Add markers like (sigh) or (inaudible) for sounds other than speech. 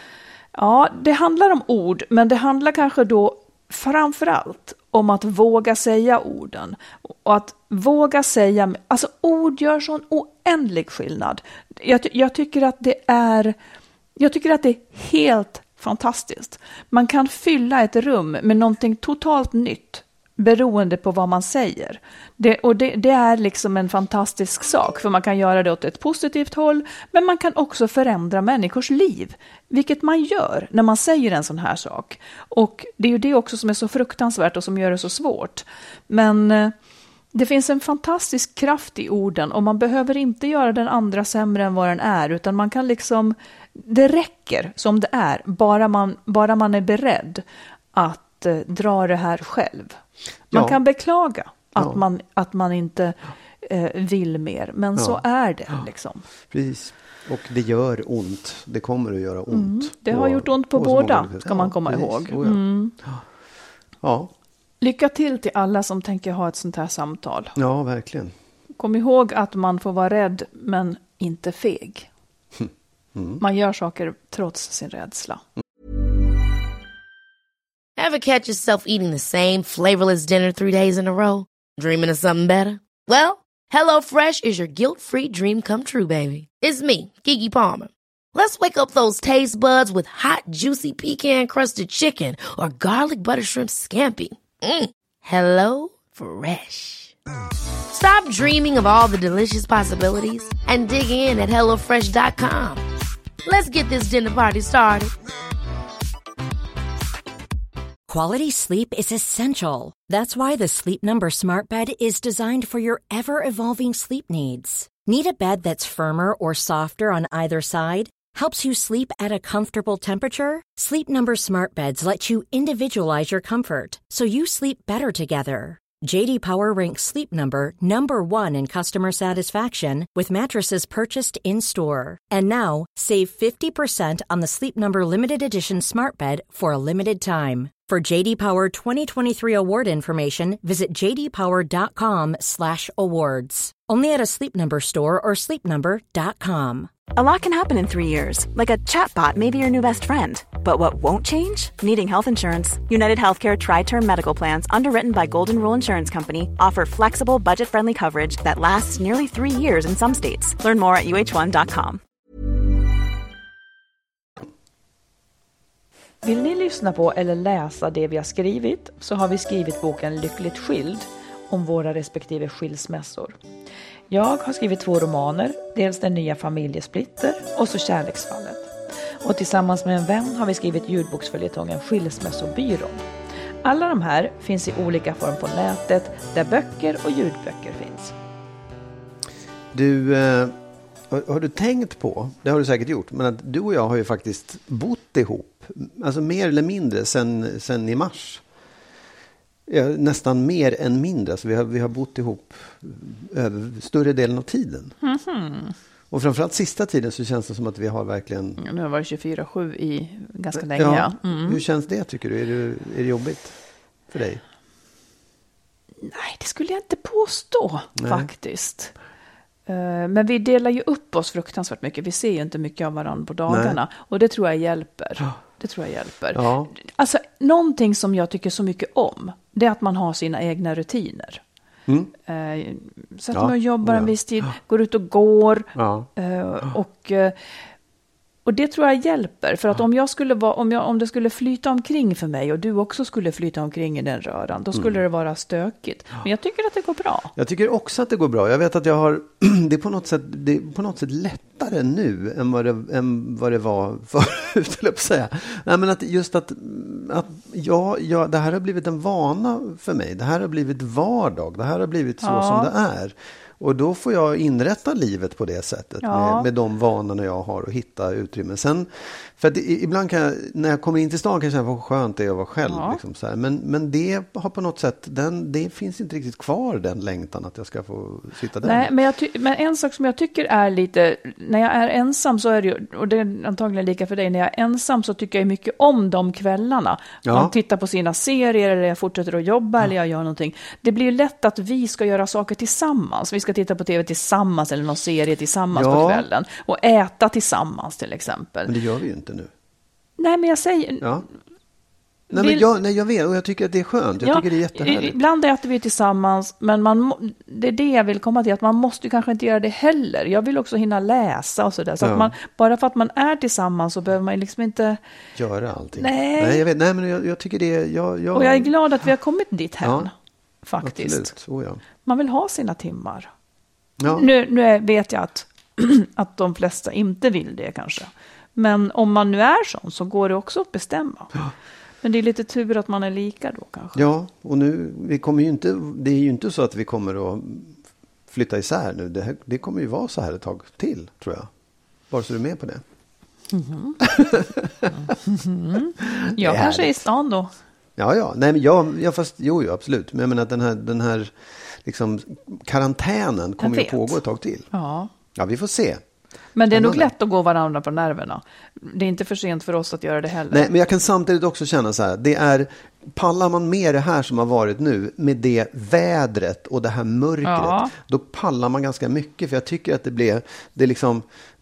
Ja, det handlar om ord, men det handlar kanske då Framförallt om att våga säga orden. Och att våga säga, alltså ord gör sån oändlig skillnad. Jag, jag tycker att det är, jag tycker att det är helt fantastiskt. Man kan fylla ett rum med någonting totalt nytt beroende på vad man säger. Det, och det, det är liksom en fantastisk sak, för man kan göra det åt ett positivt håll, men man kan också förändra människors liv, vilket man gör när man säger en sån här sak. Och det är ju det också som är så fruktansvärt och som gör det så svårt. Men eh, det finns en fantastisk kraft i orden och man behöver inte göra den andra sämre än vad den är, utan man kan liksom, det räcker som det är, bara man, bara man är beredd att eh, dra det här själv. Man Ja. kan beklaga att, Ja. man, att man inte eh, vill mer, men så Ja. är det. Liksom. Precis. Och det gör ont. Det kommer att göra ont. Mm, det har Och- gjort ont på så många båda, ska man komma precis. ihåg. Oh. Mm. Ja. Lycka till till alla som tänker ha ett sånt här samtal. ja, verkligen. Kom ihåg att man får vara rädd, men inte feg. (laughs) Mm. Man gör saker trots sin rädsla. Ever catch yourself eating the same flavorless dinner three days in a row? Dreaming of something better? Well, HelloFresh is your guilt-free dream come true, baby. It's me, Kiki Palmer. Let's wake up those taste buds with hot, juicy pecan-crusted chicken or garlic butter shrimp scampi. Mm. Hello Fresh. Stop dreaming of all the delicious possibilities and dig in at HelloFresh.com. Let's get this dinner party started. Quality sleep is essential. That's why the Sleep Number Smart Bed is designed for your ever evolving sleep needs. Need a bed that's firmer or softer on either side? Helps you sleep at a comfortable temperature? Sleep Number Smart Beds let you individualize your comfort so you sleep better together. JD Power ranks Sleep Number number 1 in customer satisfaction with mattresses purchased in-store. And now, save 50% on the Sleep Number limited edition Smart Bed for a limited time. For JD Power 2023 award information, visit jdpower.com/awards. Only at a Sleep Number store or sleepnumber.com. A lot can happen in three years, like a chatbot may be your new best friend. But what won't change? Needing health insurance. United Healthcare Tri Term Medical Plans, underwritten by Golden Rule Insurance Company, offer flexible, budget friendly coverage that lasts nearly three years in some states. Learn more at uh1.com. Vill ni lyssna på eller läsa det vi har skrivit så har vi skrivit boken Lyckligt skild om våra respektive skilsmässor. Jag har skrivit två romaner, dels Den nya familjesplitter och så Kärleksfallet. Och tillsammans med en vän har vi skrivit ljudboksföljetongen Skilsmässobyrån. Alla de här finns i olika form på nätet där böcker och ljudböcker finns. Du, eh, har, du tänkt på, det har du säkert gjort, men att du och jag har ju faktiskt bott ihop, alltså mer eller mindre sen, sen i mars. Ja, nästan mer än mindre, alltså vi, har, vi har bott ihop över större delen av tiden. Och framförallt sista tiden så känns det som att vi har verkligen... Nu har varit 24-7 i ganska länge. Ja, Ja. Mm. Hur känns det tycker du? Är, det? är det jobbigt för dig? Nej, det skulle jag inte påstå Nej. faktiskt. Eh, Men vi delar ju upp oss fruktansvärt mycket. Vi ser ju inte mycket av varandra på dagarna. Och det tror jag hjälper. Det tror jag hjälper. Ja. Alltså, någonting som jag tycker så mycket om, det är att man har sina egna rutiner. Mm. Eh, Så att Ja, man jobbar en viss tid, går ut och går. Ja. Eh, Och, eh, och det tror jag hjälper. För att om, jag skulle vara, om, jag, om det skulle flyta omkring för mig och du också skulle flyta omkring i den röran, då skulle det vara stökigt. Men jag tycker att det går bra. Jag tycker också att det går bra. Jag vet att jag har, (clears throat) det är på något sätt, det är på något sätt lättare nu än vad det, än vad det var (laughs) förut, höll jag säga. Nej, men att just att, att ja, ja, det här har blivit en vana för mig. Det här har blivit vardag. Det här har blivit så Ja. som det är. Och då får jag inrätta livet på det sättet Ja. med, med de vanorna jag har och hitta utrymme. Sen, för att ibland kan jag, när jag kommer in till stan kan jag känna vad skönt det är att vara själv. Ja. Liksom, så här. Men, men det har på något sätt, den, det finns inte riktigt kvar den längtan att jag ska få sitta där. Nej, men, jag ty- men en sak som jag tycker är lite, när jag är ensam så är det ju, och det är antagligen lika för dig, när jag är ensam så tycker jag mycket om de kvällarna. Ja. Man tittar på sina serier eller jag fortsätter att jobba eller jag gör någonting. Det blir lätt att vi ska göra saker tillsammans. Vi ska titta på tv tillsammans eller någon serie tillsammans på Ja. kvällen. Och äta tillsammans till exempel. Men det gör vi ju inte nu. Nej, men jag säger... Ja. Nej, men Vill- jag, nej, jag vet och jag tycker att det är skönt. Jag Ja, tycker det är jättehärligt. Ibland äter vi tillsammans, men man, det är det jag vill komma till, att man måste ju kanske inte göra det heller. Jag vill också hinna läsa och sådär. Så Ja. att man, bara för att man är tillsammans så behöver man liksom inte... Göra allting. Nej. Nej, jag vet, nej men jag, jag tycker det är... Jag, jag, Och jag är glad att vi har kommit dit hem, Ja, faktiskt. Absolut, oh, ja. Man vill ha sina timmar. Ja. Nu, nu vet jag att, (clears throat) att de flesta inte vill det kanske. Men om man nu är sån så går det också att bestämma. Men det är lite tur att man är lika då kanske. ja, och nu, vi kommer ju inte... Det är ju inte så att vi kommer att flytta isär nu. Det, här, det kommer ju vara så här ett tag till, tror jag. Bara så du är med på det. (laughs) jag det är kanske är i stan då. Ja, ja. Nej, men jag, ja fast, jo, jo, absolut. Men jag menar att den här, den här liksom, karantänen kommer ju pågå ett tag till. Ja. Ja, vi får se. Men det är nog lätt att gå varandra på nerverna. Det är inte för sent för oss att göra det heller. Nej, men jag kan samtidigt också känna så här. Det är, pallar man med det här som har varit nu, med det vädret och det här mörkret, Ja. då pallar man ganska mycket. För jag tycker att det blir, det liksom,